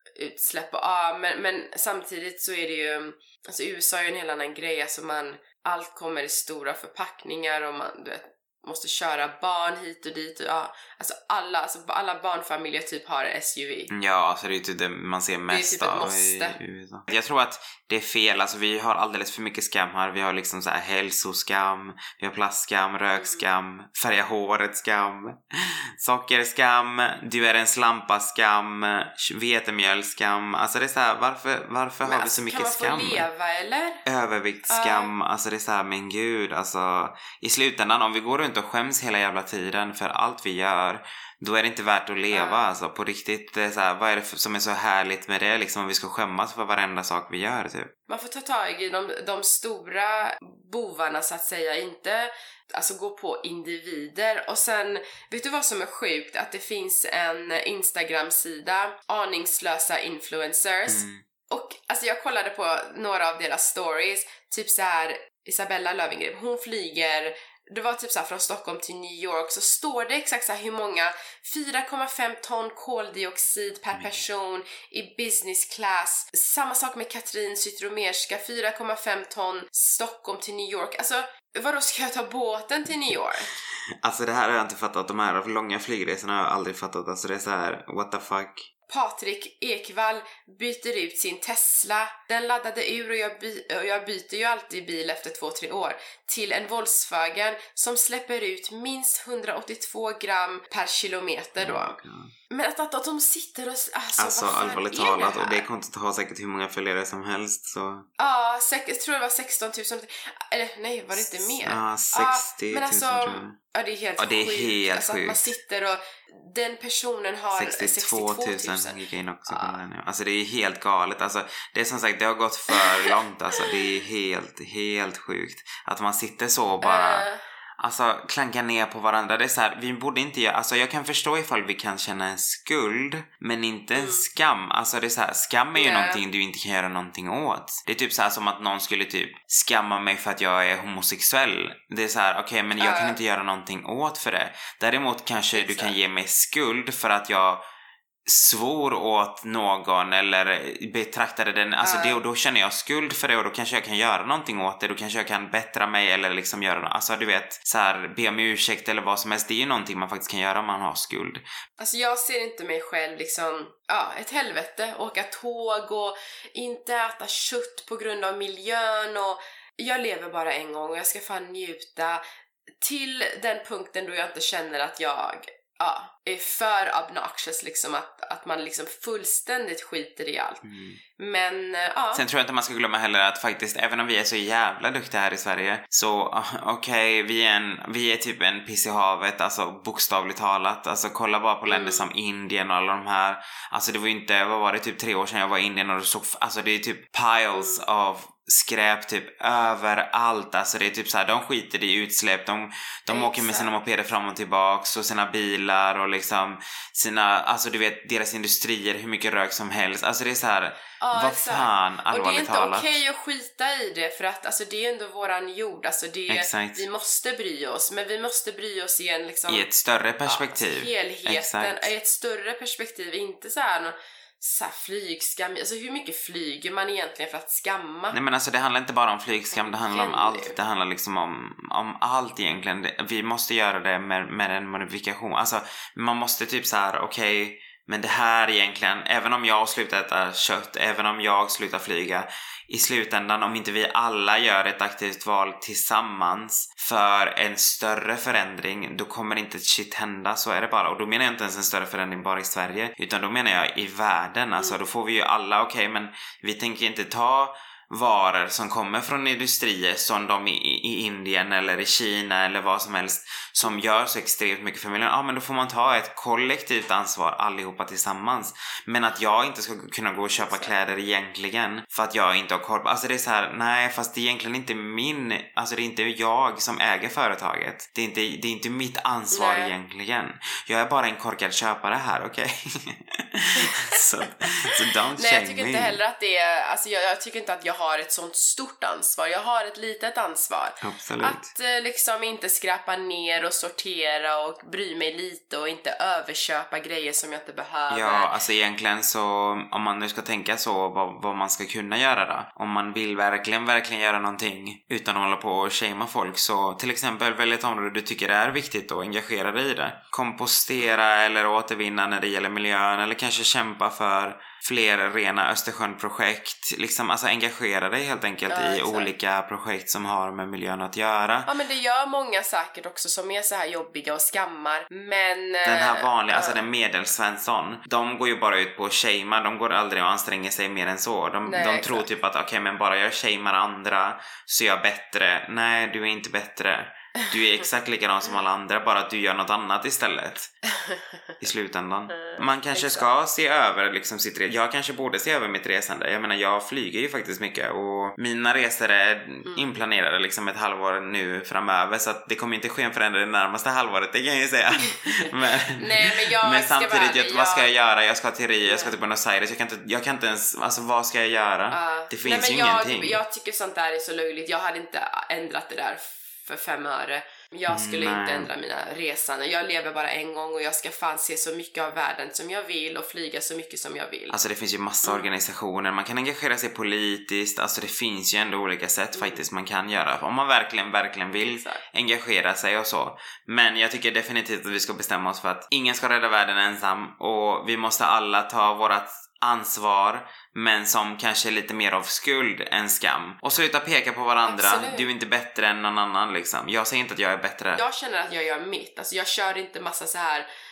utsläpp och ja, men, men samtidigt så är det ju, alltså USA är ju en helt annan grej, alltså man, allt kommer i stora förpackningar och man, du vet, måste köra barn hit och dit och ja, alltså alla, alltså alla barnfamiljer typ har SUV. Ja, alltså det är ju typ det man ser mest typ ett av i. USA. Jag tror att det är fel, alltså vi har alldeles för mycket skam här. Vi har liksom så här hälsoskam, vi har plastskam, rökskam, färga håret skam, sockerskam, du är en slampa-skam, vetemjölskam. Alltså det är så här, varför, varför har vi alltså, så mycket kan man skam? få leva eller? Överviktsskam, alltså det är såhär, men gud, alltså i slutändan om vi går runt och skäms hela jävla tiden för allt vi gör, då är det inte värt att leva Ja. alltså på riktigt. Det är så här, vad är det som är så härligt med det liksom om vi ska skämmas för varenda sak vi gör typ? Man får ta tag i de, de stora bovarna så att säga, inte alltså gå på individer. Och sen, vet du vad som är sjukt? Att det finns en Instagram-sida, aningslösa influencers. Mm. Och alltså jag kollade på några av deras stories, typ så här Isabella Löwengrip, hon flyger det var typ så från Stockholm till New York så står det exakt så hur många 4,5 ton koldioxid per person i business class. Samma sak med Katrin Zytomierska, 4,5 ton Stockholm till New York. Alltså vadå ska jag ta båten till New York? Alltså det här har jag inte fattat, de här långa flygresorna har jag aldrig fattat. Alltså det är så här, what the fuck? Patrik Ekvall byter ut sin Tesla. Den laddade ur och jag, by- och jag byter ju alltid bil efter två, tre år till en Volkswagen som släpper ut minst 182 gram per kilometer då. Men att, att, att de sitter och... Alltså, Alltså allvarligt talat, det och det kontot har säkert hur många följare som helst så... Ja, sex, jag tror det var 16 000. Eller nej, var det inte mer? Ja, 60 000 men alltså, tror jag. Ja, det är helt Ja, det är sjukt. helt alltså, att man sjukt. sitter och den personen har 62 000 gick jag in också Ja. på den nu. Alltså det är helt galet. Alltså, det är som sagt, det har gått för långt alltså. Det är helt, helt sjukt. Att man sitter så och bara, Eh, alltså klankar ner på varandra. Det är så här, vi borde inte göra, alltså jag kan förstå ifall vi kan känna en skuld, men inte en skam. Alltså det är så här, skam är ju Nej. någonting du inte kan göra någonting åt. Det är typ så här som att någon skulle typ skamma mig för att jag är homosexuell. Det är så här, okej men jag kan Ja. inte göra någonting åt för det. Däremot kanske du kan ge mig skuld för att jag svor åt någon eller betraktade den, alltså det, och då känner jag skuld för det och då kanske jag kan göra någonting åt det, då kanske jag kan bättra mig eller liksom göra något, alltså du vet, så här, be om ursäkt eller vad som helst, det är ju någonting man faktiskt kan göra om man har skuld. Alltså jag ser inte mig själv liksom, ja, ett helvete. Åka tåg och inte äta kött på grund av miljön och jag lever bara en gång och jag ska fan njuta till den punkten då jag inte känner att jag ja, är för obnoxious liksom att, att man liksom fullständigt skiter i allt. Men eh, ja, Sen tror jag inte man ska glömma heller att faktiskt, även om vi är så jävla duktiga här i Sverige, så okej, vi, är en, vi är typ en piss i havet, alltså bokstavligt talat. Alltså kolla bara på länder Mm. som Indien och alla de här. Alltså det var ju inte, vad var det, typ tre år sedan jag var i Indien och såg, alltså det är typ piles Mm. av skräp typ överallt. Alltså det är typ så här, de skiter i utsläpp, de, de åker med sina mopeder fram och tillbaks och sina bilar och liksom sina, alltså du vet deras industrier, hur mycket rök som helst. Alltså det är så här, Ja, vad exakt. fan, Och det är allvarligt inte talat. okej att skita i det för att alltså, det är ändå våran jord. Alltså, det, Exakt. Vi måste bry oss, men vi måste bry oss i en liksom... I ett större ja, perspektiv. alltså, helheten, Exakt. i ett större perspektiv. Inte så här, så här flygskam. Alltså hur mycket flyger man egentligen för att skamma? Nej men alltså det handlar inte bara om flygskam, det handlar om allt. Det handlar liksom om, om allt egentligen. Vi måste göra det med, med en modifikation. Alltså man måste typ så här: okej, men det här egentligen, även om jag slutar äta kött, även om jag slutar flyga, i slutändan om inte vi alla gör ett aktivt val tillsammans för en större förändring, då kommer inte ett shit hända, så är det bara. Och då menar jag inte ens en större förändring bara i Sverige, utan då menar jag i världen. Alltså då får vi ju alla, okej men vi tänker inte ta varor som kommer från industrier som de i, i Indien eller i Kina eller vad som helst som gör så extremt mycket för miljön. Ja men då får man ta ett kollektivt ansvar allihopa tillsammans. Men att jag inte ska kunna gå och köpa kläder egentligen för att jag inte har koll på- Alltså det är så här, nej fast det är egentligen inte min, alltså det är inte jag som äger företaget. Det är inte, det är inte mitt ansvar Nej. egentligen. Jag är bara en korkad köpare här, okej? så, så don't Nej, jag tycker me. inte heller att det är, alltså jag, jag tycker inte att jag har ett sånt stort ansvar. Jag har ett litet ansvar. Absolut. Att eh, liksom inte skräpa ner och sortera och bry mig lite och inte överköpa grejer som jag inte behöver. Ja, alltså egentligen så om man nu ska tänka så vad, vad man ska kunna göra då. Om man vill verkligen, verkligen göra någonting utan att hålla på och shamea folk så till exempel välj ett område du tycker är viktigt och engagera dig i det. Kompostera eller återvinna när det gäller miljön eller kanske kämpa för fler rena Östersjön-projekt. Liksom alltså engagera dig helt enkelt Ja, i exakt. olika projekt som har med miljön att göra. Ja men det gör många säkert också som är så här jobbiga och skammar men... Den här eh, vanliga, alltså ja. den medelsvensson, de går ju bara ut på att shamea, de går aldrig och anstränger sig mer än så. De, Nej, de tror typ att okej men bara jag shamear andra så är jag bättre. Nej, du är inte bättre. Du är exakt likadan som alla andra, bara att du gör något annat istället. I slutändan. Man kanske ska se över liksom sitt re- Jag kanske borde se över mitt resande. Jag menar jag flyger ju faktiskt mycket och mina resor är Mm. inplanerade liksom ett halvår nu framöver så att det kommer inte ske en förändring det närmaste halvåret, det kan jag ju säga. men, Nej men jag men samtidigt, jag, vad ska jag göra? Jag ska till Rio, jag ska till Buenos Aires, jag kan inte, jag kan inte ens, alltså vad ska jag göra? Det finns Nej, men ju jag, ingenting. Jag tycker sånt där är så löjligt. Jag hade inte ändrat det där för fem öre. Jag skulle Nej. inte ändra mina resande. Jag lever bara en gång och jag ska fan se så mycket av världen som jag vill och flyga så mycket som jag vill. Alltså det finns ju massa organisationer, man kan engagera sig politiskt, alltså det finns ju ändå olika sätt faktiskt man kan göra om man verkligen, verkligen vill Exakt. engagera sig och så. Men jag tycker definitivt att vi ska bestämma oss för att ingen ska rädda världen ensam och vi måste alla ta vårat ansvar men som kanske är lite mer av skuld än skam. Och sluta peka på varandra. Absolut. Du är inte bättre än någon annan liksom. Jag säger inte att jag är bättre. Jag känner att jag gör mitt. Alltså jag kör inte massa så här